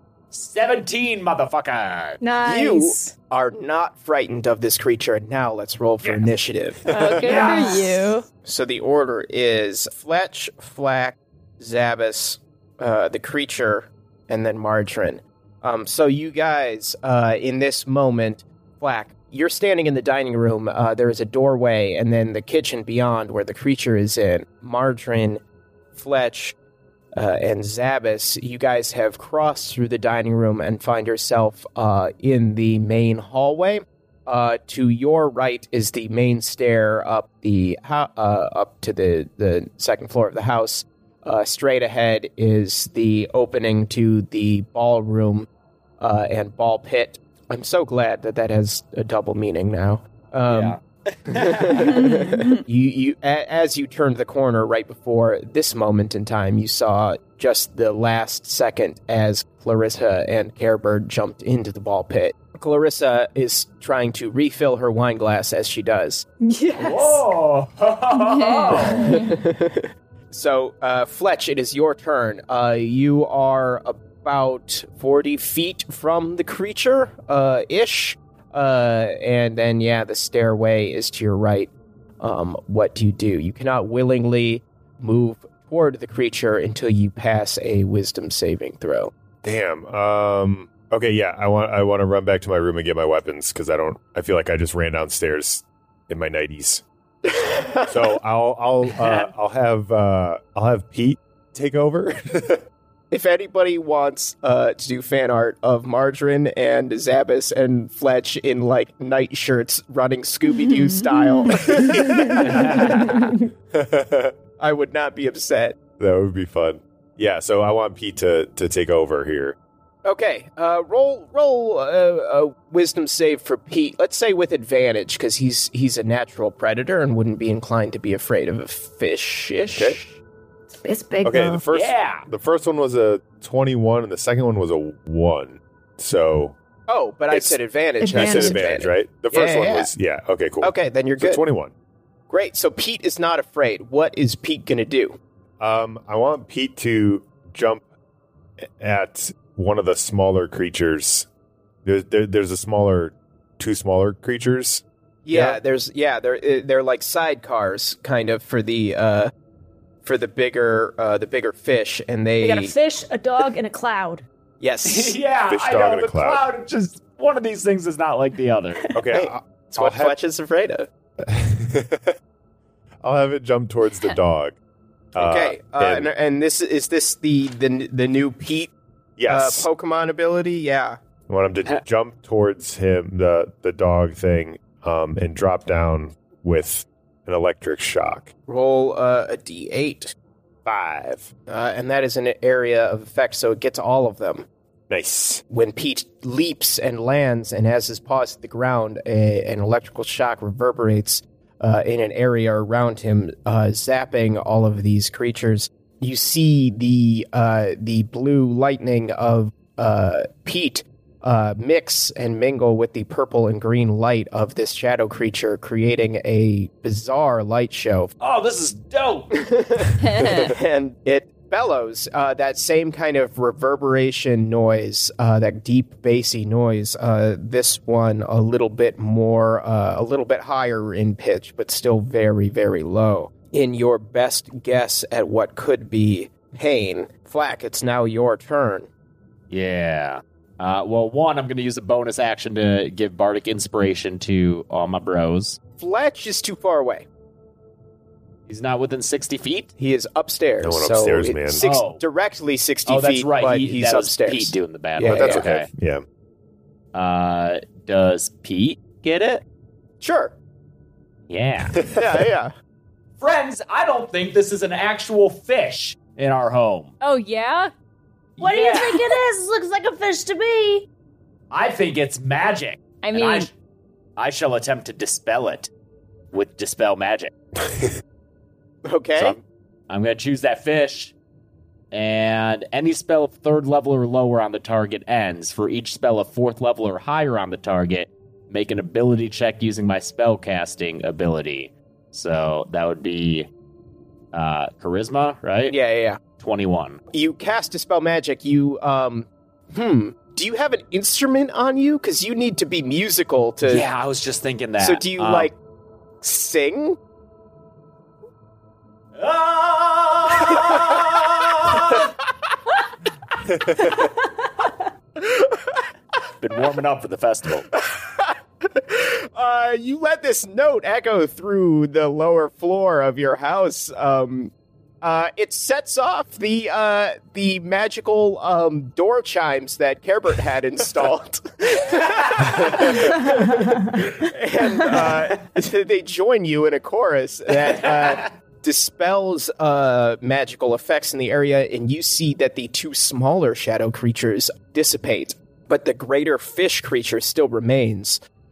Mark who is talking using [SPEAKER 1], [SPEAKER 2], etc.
[SPEAKER 1] 17, motherfucker.
[SPEAKER 2] Nice.
[SPEAKER 3] You are not frightened of this creature, and now let's roll for initiative.
[SPEAKER 4] Oh, good for you.
[SPEAKER 3] so the order is Fletch, Flack, Zabas, uh, the creature, and then Margarine. Um, so you guys, uh, in this moment, Flack, you're standing in the dining room. Uh, there is a doorway, and then the kitchen beyond where the creature is in. Margarine, Fletch, uh, and Zabas, you guys have crossed through the dining room and find yourself uh, in the main hallway. Uh, to your right is the main stair up the uh, up to the the second floor of the house. Uh, straight ahead is the opening to the ballroom uh, and ball pit. I'm so glad that that has a double meaning now. Um, you you a, as you turned the corner right before this moment in time, you saw just the last second as Clarissa and Carebert jumped into the ball pit. Clarissa is trying to refill her wine glass as she does.
[SPEAKER 2] Yes.
[SPEAKER 1] Whoa.
[SPEAKER 3] So, uh, Fletch, it is your turn. Uh, you are about 40 feet from the creature, uh, ish. Uh, and then, yeah, the stairway is to your right. Um, what do you do? You cannot willingly move toward the creature until you pass a wisdom saving throw.
[SPEAKER 5] Damn. Um. Okay. Yeah. I want. I want to run back to my room and get my weapons because I don't. I feel like I just ran downstairs in my nighties. so I'll. I'll. Uh, I'll have. Uh, I'll have Pete take over.
[SPEAKER 3] If anybody wants uh, to do fan art of Margarine and Zabas and Fletch in like night shirts running Scooby Doo style, I would not be upset.
[SPEAKER 5] That would be fun. Yeah, so I want Pete to to take over here.
[SPEAKER 3] Okay, uh, roll roll uh, a wisdom save for Pete. Let's say with advantage because he's he's a natural predator and wouldn't be inclined to be afraid of a fish-ish.
[SPEAKER 5] Okay.
[SPEAKER 2] It's big
[SPEAKER 5] Okay,
[SPEAKER 2] though.
[SPEAKER 5] the first
[SPEAKER 1] Yeah.
[SPEAKER 5] the first one was a 21 and the second one was a 1. So,
[SPEAKER 3] Oh, but I
[SPEAKER 5] It's-
[SPEAKER 3] said advantage.
[SPEAKER 5] I said
[SPEAKER 2] Advantage.
[SPEAKER 5] advantage, right? The first
[SPEAKER 3] Yeah,
[SPEAKER 5] one
[SPEAKER 3] yeah.
[SPEAKER 5] was yeah, okay, cool.
[SPEAKER 3] Okay, then you're
[SPEAKER 5] So
[SPEAKER 3] good.
[SPEAKER 5] 21.
[SPEAKER 3] Great. So Pete is not afraid. What is Pete gonna do?
[SPEAKER 5] Um, I want Pete to jump at one of the smaller creatures. There, there, there's a smaller, two smaller creatures.
[SPEAKER 3] Yeah,
[SPEAKER 5] Yeah.
[SPEAKER 3] there's yeah, they're uh, they're like sidecars kind of for the uh for the bigger uh the bigger fish and they
[SPEAKER 2] We got a fish, a dog, and a cloud.
[SPEAKER 3] yes.
[SPEAKER 1] yeah,
[SPEAKER 5] Fish
[SPEAKER 1] I
[SPEAKER 5] dog
[SPEAKER 1] know.
[SPEAKER 5] and a
[SPEAKER 1] The
[SPEAKER 5] cloud.
[SPEAKER 1] cloud. just one of these things is not like the other.
[SPEAKER 5] Okay,
[SPEAKER 3] Hey,
[SPEAKER 5] I'll,
[SPEAKER 3] That's what
[SPEAKER 5] I'll have,
[SPEAKER 3] Fletch is afraid of.
[SPEAKER 5] I'll have it jump towards the dog.
[SPEAKER 3] Okay. Uh,
[SPEAKER 5] and-
[SPEAKER 3] and, and this is this the the the new Pete
[SPEAKER 5] yes,
[SPEAKER 3] uh, Pokemon ability? Yeah.
[SPEAKER 5] I want him to jump towards him, the the dog thing, um, and drop down with an electric shock.
[SPEAKER 3] Roll uh, a d8.
[SPEAKER 5] Five.
[SPEAKER 3] Uh, and that is an area of effect, so it gets all of them.
[SPEAKER 5] Nice.
[SPEAKER 3] When Pete leaps and lands and has his paws at the ground, a, an electrical shock reverberates uh, in an area around him, uh, zapping all of these creatures. You see the uh, the blue lightning of uh, Pete uh, mix and mingle with the purple and green light of this shadow creature, creating a bizarre light show
[SPEAKER 1] Oh, this is dope.
[SPEAKER 3] and it bellows uh, that same kind of reverberation noise, uh, that deep bassy noise. Uh, this one a little bit more, uh, a little bit higher in pitch, but still very, very low. In your best guess at what could be pain, Flack, it's now your turn.
[SPEAKER 1] Yeah. Uh, well, one, I'm going to use a bonus action to give bardic inspiration to all my bros.
[SPEAKER 3] Fletch is too far away.
[SPEAKER 1] He's not within 60 feet.
[SPEAKER 3] He is upstairs.
[SPEAKER 5] I went
[SPEAKER 3] so
[SPEAKER 5] upstairs,
[SPEAKER 3] it-
[SPEAKER 5] man.
[SPEAKER 3] Six,
[SPEAKER 1] Oh.
[SPEAKER 3] Directly sixty
[SPEAKER 1] oh, that's
[SPEAKER 3] feet,
[SPEAKER 1] right.
[SPEAKER 3] but
[SPEAKER 1] he,
[SPEAKER 3] he's
[SPEAKER 1] that was
[SPEAKER 3] upstairs.
[SPEAKER 1] Pete doing the bad
[SPEAKER 3] Yeah.
[SPEAKER 5] But that's
[SPEAKER 3] yeah.
[SPEAKER 5] okay. Yeah.
[SPEAKER 1] Uh, does Pete get it?
[SPEAKER 3] Sure.
[SPEAKER 1] Yeah.
[SPEAKER 3] Yeah, yeah.
[SPEAKER 1] Friends, I don't think this is an actual fish in our home.
[SPEAKER 4] oh yeah?
[SPEAKER 2] What do you think it is? Looks like a fish to me.
[SPEAKER 1] I think it's magic.
[SPEAKER 4] I
[SPEAKER 1] and
[SPEAKER 4] mean,
[SPEAKER 1] I, sh- I shall attempt to dispel it with dispel magic.
[SPEAKER 3] Okay.
[SPEAKER 1] So I'm, I'm going to choose that fish. And any spell of third level or lower on the target ends. For each spell of fourth level or higher on the target, make an ability check using my spell casting ability. So that would be uh, charisma, right?
[SPEAKER 3] yeah, yeah, yeah.
[SPEAKER 1] 21.
[SPEAKER 3] you cast dispel magic you um hmm do you have an instrument on you because you need to be musical to
[SPEAKER 1] yeah, I was just thinking that.
[SPEAKER 3] so do you
[SPEAKER 1] Um,
[SPEAKER 3] like sing!
[SPEAKER 1] Been warming up for the festival.
[SPEAKER 3] uh you let this note echo through the lower floor of your house um uh, it sets off the uh, the magical um, door chimes that Carebert had installed, and uh, they join you in a chorus that uh, dispels uh, magical effects in the area, and you see that the two smaller shadow creatures dissipate, but the greater fish creature still remains.